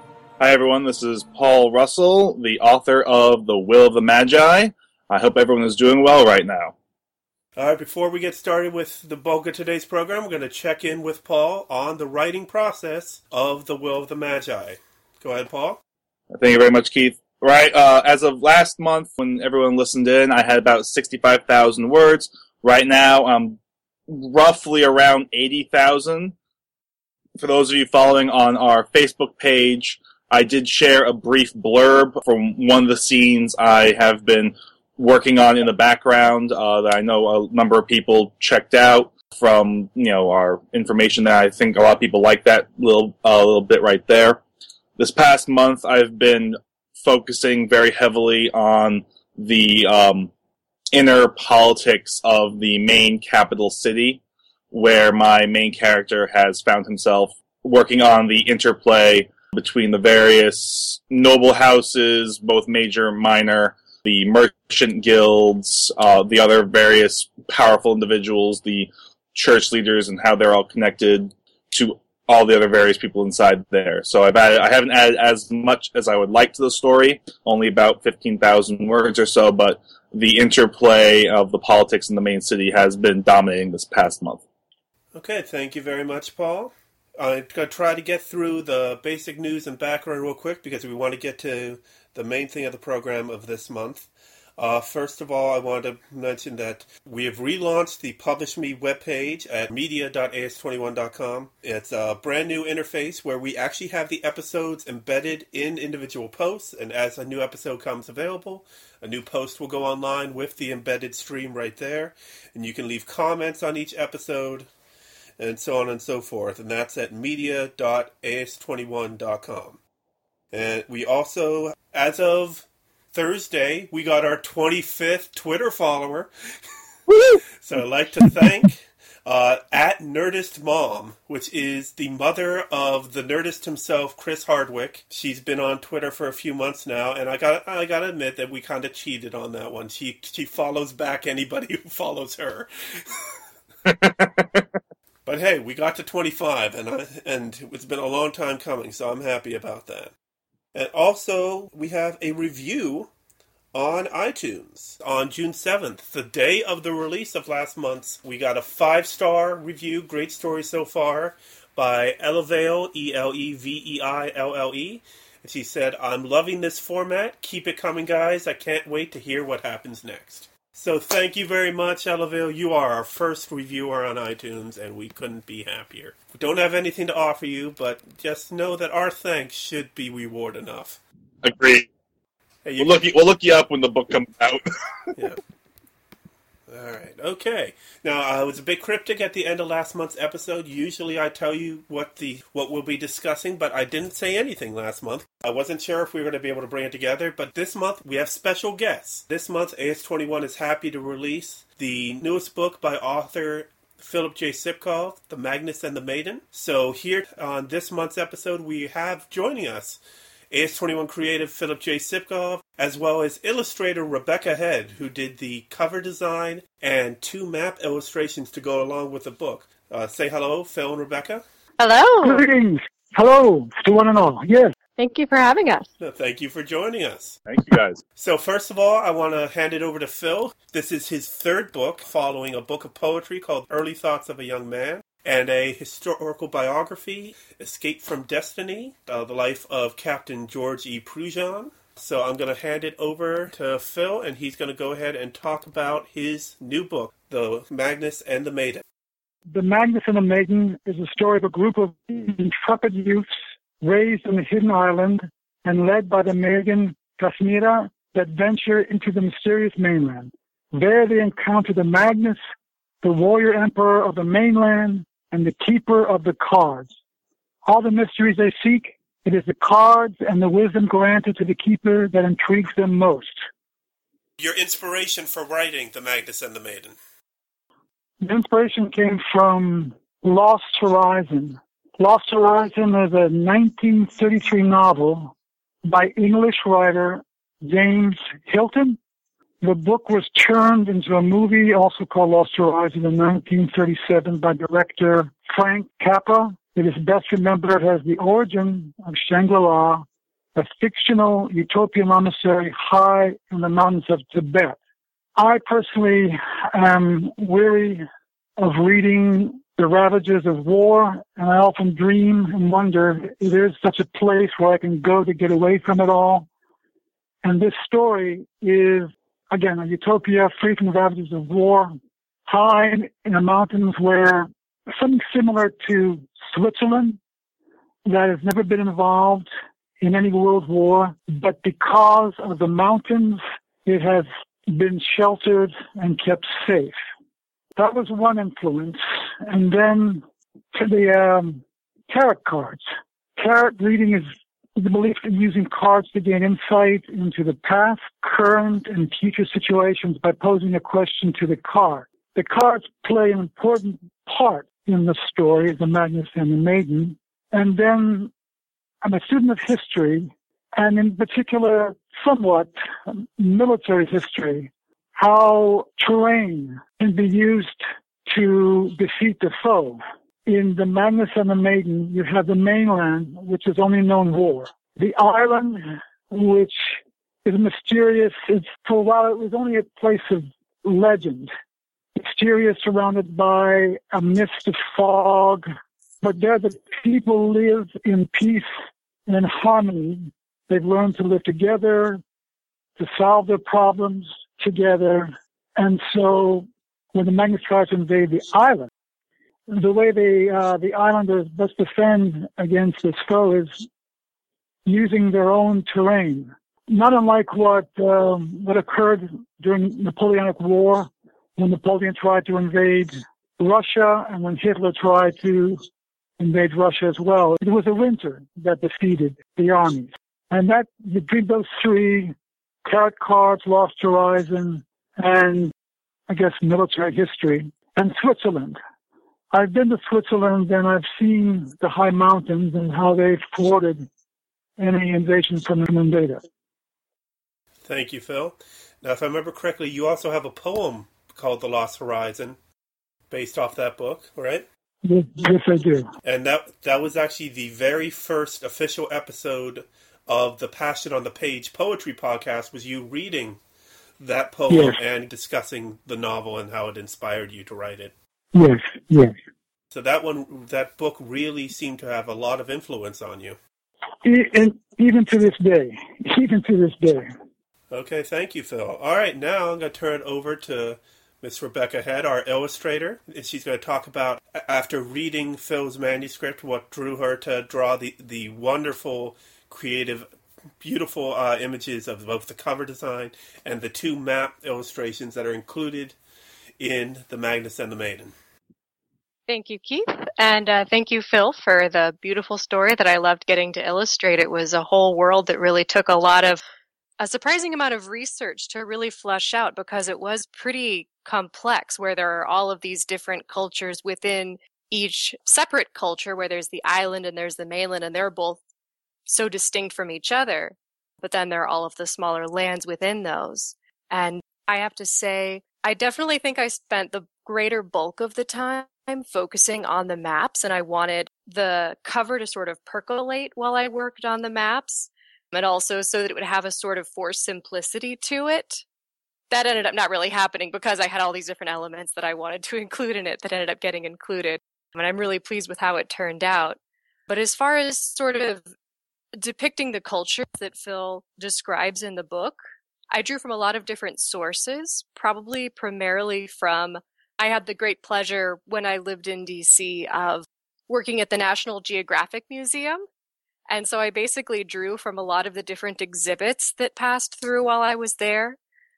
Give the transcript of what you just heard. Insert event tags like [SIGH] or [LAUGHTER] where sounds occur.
Hi, everyone. This is Paul Russell, the author of The Will of the Magi. I hope everyone is doing well right now. All right, before we get started with the bulk of today's program, we're going to check in with Paul on the writing process of The Will of the Magi. Go ahead, Paul. Thank you very much, Keith. Right, uh, as of last month, when everyone listened in, I had about 65,000 words. Right now, I'm roughly around 80,000. For those of you following on our Facebook page, I did share a brief blurb from one of the scenes I have been working on in the background uh, that I know a number of people checked out from you know our information that I think a lot of people like that little uh, little bit right there. This past month, I've been focusing very heavily on the um, inner politics of the main capital city, where my main character has found himself working on the interplay between the various noble houses, both major and minor, the merchant guilds, uh, the other various powerful individuals, the church leaders, and how they're all connected to all the other various people inside there. So I've added, I haven't added as much as I would like to the story, only about 15,000 words or so, but the interplay of the politics in the main city has been dominating this past month. Okay, thank you very much, Paul. I'm going to try to get through the basic news and background real quick because we want to get to the main thing of the program of this month. Uh, first of all, I want to mention that we have relaunched the Publish Me webpage at media.as21.com. It's a brand new interface where we actually have the episodes embedded in individual posts, and as a new episode comes available, a new post will go online with the embedded stream right there, and you can leave comments on each episode, and so on and so forth, and that's at media.as21.com. And we also, as of Thursday, we got our 25th Twitter follower. [LAUGHS] so I'd like to thank uh, at Nerdist Mom, which is the mother of the Nerdist himself, Chris Hardwick. She's been on Twitter for a few months now, and I got I got to admit that we kind of cheated on that one. She she follows back anybody who [LAUGHS] follows her. [LAUGHS] but hey, we got to 25, and I, and it's been a long time coming, so I'm happy about that. And also, we have a review on iTunes on June 7th, the day of the release of last month's. We got a five star review, great story so far, by Eleveille, E L E V E I L L E. And she said, I'm loving this format. Keep it coming, guys. I can't wait to hear what happens next. So thank you very much, Eleveille. You are our first reviewer on iTunes, and we couldn't be happier. We don't have anything to offer you, but just know that our thanks should be reward enough. Agreed. Hey, we'll look you, we'll look you up when the book comes out. yeah. [LAUGHS] All right. Okay. Now uh, I was a bit cryptic at the end of last month's episode. Usually I tell you what the what we'll be discussing, but I didn't say anything last month. I wasn't sure if we were going to be able to bring it together, but this month we have special guests. This month AS21 is happy to release the newest book by author Philip J. Sipkov, The Magnus and the Maiden. So here on this month's episode we have joining us AS21 creative Philip J. Sipkov, as well as illustrator Rebecca Head, who did the cover design and two map illustrations to go along with the book. Uh, say hello, Phil and Rebecca. Hello. Greetings. Hello to one and all. Yes. Thank you for having us. No, thank you for joining us. Thank you, guys. So, first of all, I want to hand it over to Phil. This is his third book, following a book of poetry called Early Thoughts of a Young Man and a historical biography, Escape from Destiny, uh, the life of Captain George E. Prujan. So I'm going to hand it over to Phil, and he's going to go ahead and talk about his new book, The Magnus and the Maiden. The Magnus and the Maiden is a story of a group of intrepid youths raised on a hidden island and led by the maiden Gasmira that venture into the mysterious mainland. There they encounter the Magnus, the warrior emperor of the mainland, and the keeper of the cards. All the mysteries they seek, it is the cards and the wisdom granted to the keeper that intrigues them most. Your inspiration for writing The Magnus and the Maiden? The inspiration came from Lost Horizon. Lost Horizon is a 1933 novel by English writer James Hilton. The book was turned into a movie also called Lost Horizon in 1937 by director Frank Capra. It is best remembered as the origin of Shangri-La, a fictional utopian monastery high in the mountains of Tibet. I personally am weary of reading the ravages of war, and I often dream and wonder if there's such a place where I can go to get away from it all. And this story is, again, a utopia free from the ravages of war, high in, the mountains where something similar to Switzerland that has never been involved in any world war, but because of the mountains, it has been sheltered and kept safe. That was one influence. And then to the um, tarot cards. Tarot reading is the belief in using cards to gain insight into the past, current, and future situations by posing a question to the card. The cards play an important part in the story, of The Magus and the Maiden. And then I'm a student of history, and in particular, somewhat um, military history, how terrain can be used to defeat the foe. In the Magus and the Maiden, you have the mainland, which is only known war. The island, which is mysterious, it's, for a while it was only a place of legend. Mysterious, surrounded by a mist of fog, but there the people live in peace and harmony. They've learned to live together, to solve their problems together. And so when the Magnus tries to invade the island, the way they, uh, the islanders best defend against this foe is using their own terrain. Not unlike what, um, what occurred during Napoleonic War when Napoleon tried to invade Russia and when Hitler tried to invade Russia as well. It was a winter that defeated the armies. And that, between those three, tarot cards, Lost Horizon, and I guess military history, and Switzerland. I've been to Switzerland and I've seen the high mountains and how they've thwarted any invasion from an invader. Thank you, Phil. Now, if I remember correctly, you also have a poem called The Lost Horizon based off that book, right? Yes, I do. And that that was actually the very first official episode of the Passion on the Page poetry podcast was you reading that poem yes. and discussing the novel and how it inspired you to write it. Yes, yes. So that one, that book really seemed to have a lot of influence on you. And even to this day, even to this day. Okay, thank you, Phil. All right, now I'm going to turn it over to Miss Rebecca Head, our illustrator. And she's going to talk about, after reading Phil's manuscript, what drew her to draw the, the wonderful, creative, beautiful uh, images of both the cover design and the two map illustrations that are included in The Magus and the Maiden. Thank you, Keith. And uh, thank you, Phil, for the beautiful story that I loved getting to illustrate. It was a whole world that really took a lot of, a surprising amount of research to really flesh out because it was pretty complex where there are all of these different cultures within each separate culture where there's the island and there's the mainland and they're both so distinct from each other. But then there are all of the smaller lands within those. And I have to say, I definitely think I spent the greater bulk of the time focusing on the maps and I wanted the cover to sort of percolate while I worked on the maps and also so that it would have a sort of forced simplicity to it. That ended up not really happening because I had all these different elements that I wanted to [LAUGHS] include in it that ended up getting included. And I'm really pleased with how it turned out. But as far as sort of depicting the culture that Phil describes in the book, I drew from a lot of different sources, probably primarily from I had the great pleasure when I lived in DC of working at the National Geographic Museum. And so I basically drew from a lot of the different exhibits that passed through while I was there.